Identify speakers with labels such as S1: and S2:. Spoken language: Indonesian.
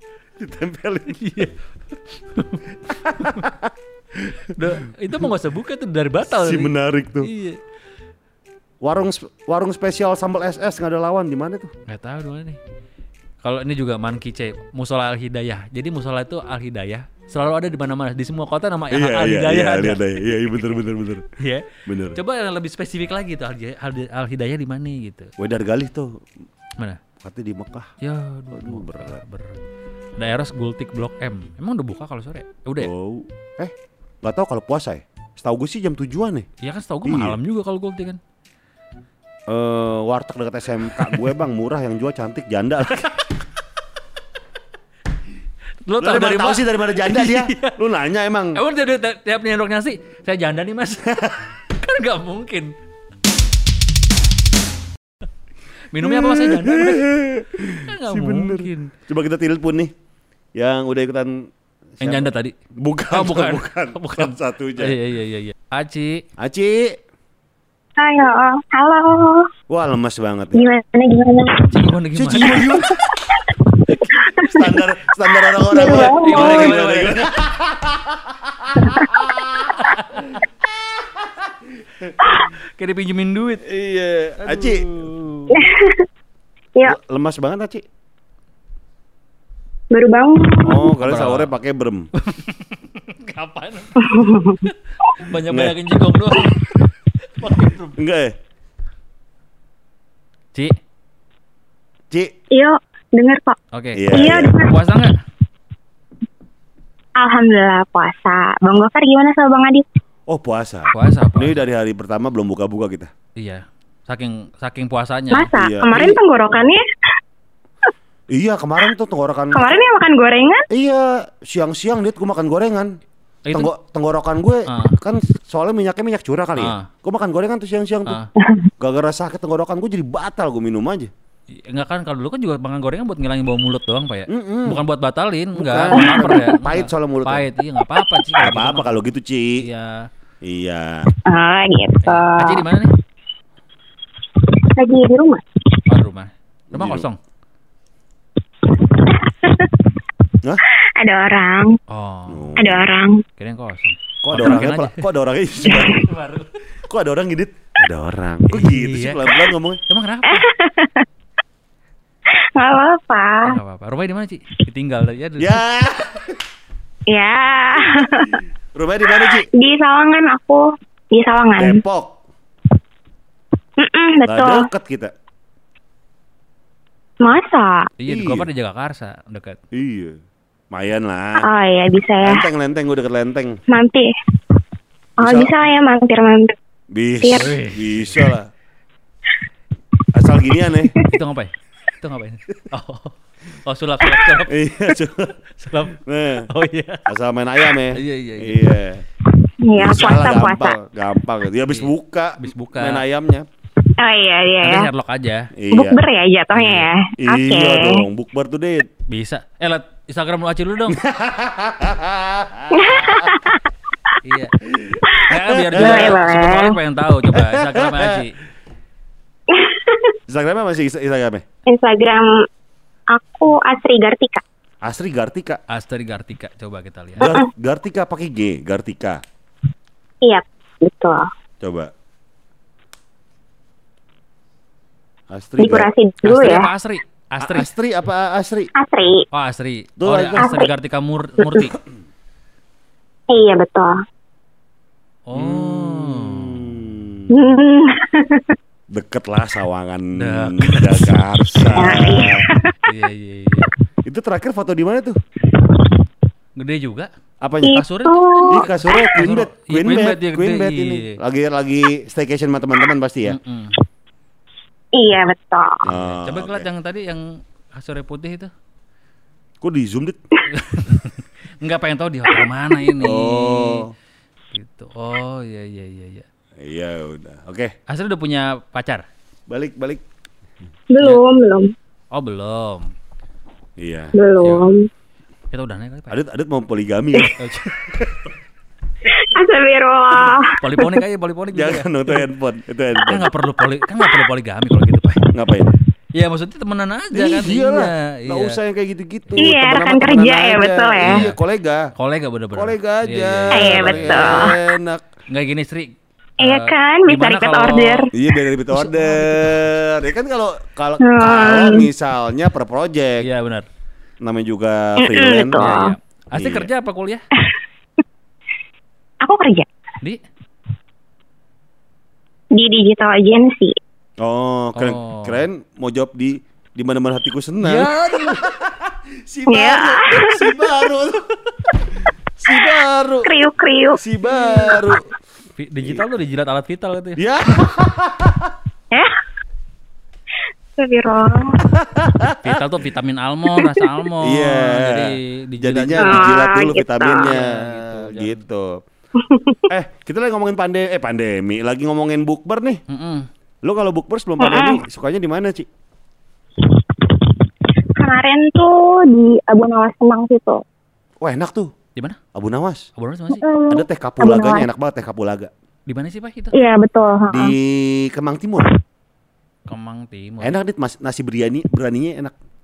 S1: Ditempelin.
S2: Iya. Udah, itu mau gak usah buka tuh dari batal.
S1: si menarik tuh.
S2: Iya.
S1: Warung sp- warung spesial sambal SS nggak ada lawan di mana tuh?
S2: Gak tahu di mana nih. Kalau ini juga Manki C, Musola Al Hidayah. Jadi Musola itu Al Hidayah selalu ada di mana-mana di semua kota nama Al Hidayah ada.
S1: iya, iya, iya, bener, bener, bener,
S2: Iya.
S1: bener.
S2: Coba yang lebih spesifik lagi tuh Al, Al- Al Hidayah di mana gitu.
S1: Wedar Galih tuh,
S2: Mana?
S1: katanya di Mekah.
S2: Ya,
S1: Aduh,
S2: aduh,
S1: berat.
S2: berat. Daerah Gultik Blok M. Emang udah buka kalau sore? Eh, Udah ya?
S1: Oh, eh, nggak tahu kalau puasa ya. Setahu gue sih jam tujuan nih.
S2: Iya kan setahu gue
S1: Iya.
S2: malam juga kalau Gultik kan.
S1: Eh, warteg dekat SMK gue bang murah yang jual cantik janda. lagi.
S2: Lu
S1: Lu
S2: tahu dari
S1: dari mana
S2: mana? Iya.
S1: tahu
S2: Eh,
S1: sih dari mana janda dia? Lu nanya emang.
S2: Emang tiap, tiap, tiap nyendok nasi, saya janda nih mas. kan nggak mungkin. Minumnya apa mas? Saya janda mas. Kan nggak
S1: Si bener.
S2: mungkin.
S1: Coba kita telepon nih yang udah ikutan
S2: Yang
S1: siapa?
S2: janda tadi.
S1: Bukan,
S2: Oh, bukan.
S1: bukan,
S2: Oh, bukan.
S1: bukan satunya.
S2: Iya iya iya iya. Aci,
S1: Aci,
S3: Halo, halo.
S1: wah lemas banget. ya.
S3: Gimana gimana?
S2: Aci gimana
S1: Ci,
S2: gimana?
S1: ci, gimana, gimana? standar standar orang-orang
S3: Gimana,
S1: ya.
S3: gimana,
S1: Gimana,
S2: gimana,
S1: gimana, gimana?
S2: Kayak dipinjemin duit.
S1: Iya, Aci,
S3: Ya,
S1: lemas banget Aci.
S3: baru bangun.
S1: Oh, kalian sahurnya pakai brem.
S2: Kapan? Banyak
S1: Nah.
S2: banyakin jigong doang. Pakai drum.
S1: Enggak ya?
S2: Ci,
S1: Ci.
S3: Iya, dengar kok.
S2: oke.
S1: Iya.
S3: Iya, dengar.
S2: Puasa nggak?
S3: Alhamdulillah puasa. Bang Gofar gimana sama Bang Adit?
S1: Oh, puasa.
S2: Puasa apa?
S1: Ini dari hari pertama belum buka-buka kita.
S2: Iya. Saking saking puasanya.
S3: Masa?
S1: Iya.
S3: Kemarin tenggorokannya?
S1: Iya, kemarin tuh tenggorokan
S3: Kemarin yang makan gorengan?
S1: Iya, siang-siang lihat gue makan gorengan.
S2: Ah, Itu-
S1: Tenggo- tenggorokan gue
S2: Ah.
S1: kan soalnya minyaknya minyak curah kali
S2: Ah.
S1: ya. Gue makan gorengan tuh siang-siang tuh.
S2: Ah.
S1: Gara-gara sakit tenggorokan gue jadi batal gue minum aja.
S2: Enggak kan kalau dulu kan juga makan gorengan buat ngilangin bau mulut doang, Pak ya.
S1: Mm-mm.
S2: Bukan buat batalin, enggak,
S1: Bukan.
S2: lapar ya.
S1: Pahit soalnya mulutnya.
S2: Pahit, iya enggak apa-apa sih.
S1: Gak apa-apa kalau gitu, Ci.
S2: Iya.
S1: Iya.
S3: Oh, gitu.
S2: Aci di mana nih?
S3: Lagi di rumah.
S2: Oh, di rumah. Rumah
S1: Di
S2: kosong.
S1: Hah?
S3: Ada orang.
S2: Oh,
S3: Ada orang.
S2: kirain kosong.
S1: Kok ada orangnya?
S2: Masukin
S1: Pel- Kok ada orangnya?
S2: Baru.
S1: Kok ada orang gidit? Ada orang. Kok gitu sih
S2: Iya.
S1: pelan-pelan ngomongnya?
S2: Emang kenapa?
S3: Gak apa-apa.
S2: Enggak apa-apa. Rumahnya di mana, Ci? Ditinggal tadi ya.
S1: Ya.
S3: Ya.
S1: Rumahnya di mana, Ci?
S3: di Sawangan aku. Di Sawangan.
S1: Depok.
S3: Mm-mm,
S1: Gak
S3: betul.
S1: deket kita.
S3: Masa?
S2: Iya, di
S1: Iya.
S2: Kopar di Jagakarsa, dekat.
S1: Iya. Mayan lah.
S3: Oh iya, bisa ya.
S1: Lenteng-lenteng gue deket lenteng.
S3: Mampir. Oh,
S1: Bisa.
S3: bisa, ya mampir-mampir.
S1: Bisa.
S2: Wih.
S3: Iya.
S1: Bisa lah. Asal ginian ya.
S2: Itu ngapain? Itu ngapain? Oh. Oh, sulap sulap sulap.
S1: Iya, cu-
S2: sulap.
S1: Nah,
S2: Oh iya.
S1: asal main ayam ya.
S2: Iya, iya, iya.
S1: Iya.
S3: Iya,
S1: Bisa lah, Gampang,
S3: puasa-puasa.
S1: gampang. Ya habis
S2: Iya.
S1: buka.
S2: Habis buka.
S1: Main ayamnya.
S3: Oh iya, iya
S2: Nanti
S3: ya.
S2: Sherlock aja.
S1: Iya.
S3: Bukber ya jatuhnya ya. Oke.
S1: Iya dong, bukber tuh, Dit.
S2: Bisa. Eh, liat Instagram lu Aci dulu dong. iya. Eh, biar juga
S3: Boleh, boleh.
S2: semua orang pengen tahu coba Instagram Aci.
S1: Instagramnya masih Insta- Instagramnya?
S3: Instagram aku Asri Gartika.
S1: Asri Gartika.
S2: Astri Gartika coba kita lihat.
S1: Gar- Gartika pakai G, Gartika.
S3: Iya, betul.
S1: Coba. Astri. Gar-
S3: Dikurasi dulu
S2: Astri
S3: ya.
S2: apa Astri? Astri.
S1: A- Astri apa A- Asri?
S3: Asri.
S2: Oh, Astri.
S1: Tuh,
S2: Oh,
S1: Astri.
S2: Astri Gartika Mur- Murti.
S3: Iya, betul.
S2: Oh.
S3: Hmm.
S1: Deket lah Sawangan
S2: Dek.
S1: Jakarta.
S2: Iya, iya, iya.
S1: Itu terakhir foto di mana tuh?
S2: Gede juga.
S1: Apanya?
S2: Kasurnya
S3: itu
S1: Ini kasurnya ya, Queen
S2: Kasur-
S1: Bed,
S2: iya,
S1: Queen
S2: Queen
S1: Bed,
S2: Bed ya,
S1: Queen
S2: gede,
S1: Bed ini.
S2: iya.
S1: Lagi lagi staycation sama teman-teman pasti ya.
S2: Mm-mm.
S3: iya betul.
S1: Oh,
S2: Hmm. Coba lihat
S1: oke.
S2: yang tadi yang kasurnya putih itu.
S1: Kok di zoom dit?
S2: Enggak pengen tahu di hotel mana ini.
S1: Oh.
S2: Gitu. Oh, iya iya iya iya.
S1: Iya udah. Oke,
S2: Astri udah punya pacar?
S1: balik balik.
S3: Belum, belum,
S2: Oh, belum.
S1: Iya.
S3: belum.
S2: Kita udah naik kali, Pak.
S1: Adit Adit mau poligami. ya?
S3: Astagfirullah.
S2: poliponik aja, poliponik gitu ya.
S1: Jangan dong, itu handphone, itu
S2: Kan
S1: handphone.
S2: nggak perlu poli, kan nggak perlu poligami kalau gitu, Pak.
S1: Ngapain?
S2: Ya maksudnya temenan aja kan.
S1: lah.
S2: Iya.
S1: Nggak usah yang kayak gitu-gitu.
S3: Iya,
S1: Temenan
S3: rekan
S1: sama temenan
S3: kerja ya,
S1: aja.
S3: betul ya.
S1: Iya, kolega.
S2: Kolega bener-bener.
S1: Kolega
S2: Iya,
S1: aja.
S3: Iya, iya,
S1: Kolega
S3: betul.
S1: Enak.
S2: Nggak gini, Sri.
S3: Iya
S2: Eh,
S3: kan, bisa
S2: gimana
S3: request
S2: kalau-
S3: order.
S1: Iya, dari repeat order. Ya kan kalau kalau
S3: Hmm.
S1: kalau misalnya per project
S2: Iya, benar.
S1: namanya juga
S3: Mm-mm,
S1: freelance.
S3: betul.
S2: Iya,
S3: Oh.
S2: iya. Asti
S1: Iya.
S2: kerja apa kuliah?
S3: Aku kerja
S2: Di?
S3: di digital agency.
S1: Oh, keren
S2: Oh. Iya.
S1: keren mau jawab di di mana-mana hatiku senang. si baru,
S3: Iya.
S1: si baru. si baru.
S3: Kriuk kriuk.
S1: Si baru. Iya.
S2: Vi- Digital tuh dijilat alat vital gitu ya.
S1: Ya.
S3: Ya. Astagfirullah.
S2: Vital tuh vitamin almond, rasa almond.
S1: Iya.
S2: Oh, Jadi dijilat
S1: Jadinya
S2: dulu.
S3: Ah,
S1: dijilat dulu
S3: gitu.
S1: vitaminnya
S2: Iya, gitu,
S1: gitu. eh, kita lagi ngomongin pandemi eh pandemi, lagi ngomongin bukber nih.
S2: Mm-mm.
S1: Lu kalau bukber sebelum pandemi sukanya di mana, Ci?
S3: Kemarin tuh di Abu Nawas Kemang situ.
S1: Wah, enak tuh.
S2: Di mana?
S1: Abu Nawas.
S2: Abu Nawas mana sih?
S3: Hmm,
S1: Ada teh
S3: Abu Nawas.
S1: kapulaganya enak banget teh kapulaga.
S2: Di mana sih Pak itu?
S3: Iya betul. ha.
S1: Di Kemang Timur.
S2: Kemang Timur.
S1: Enak dit mas- nasi biryani, beraninya enak.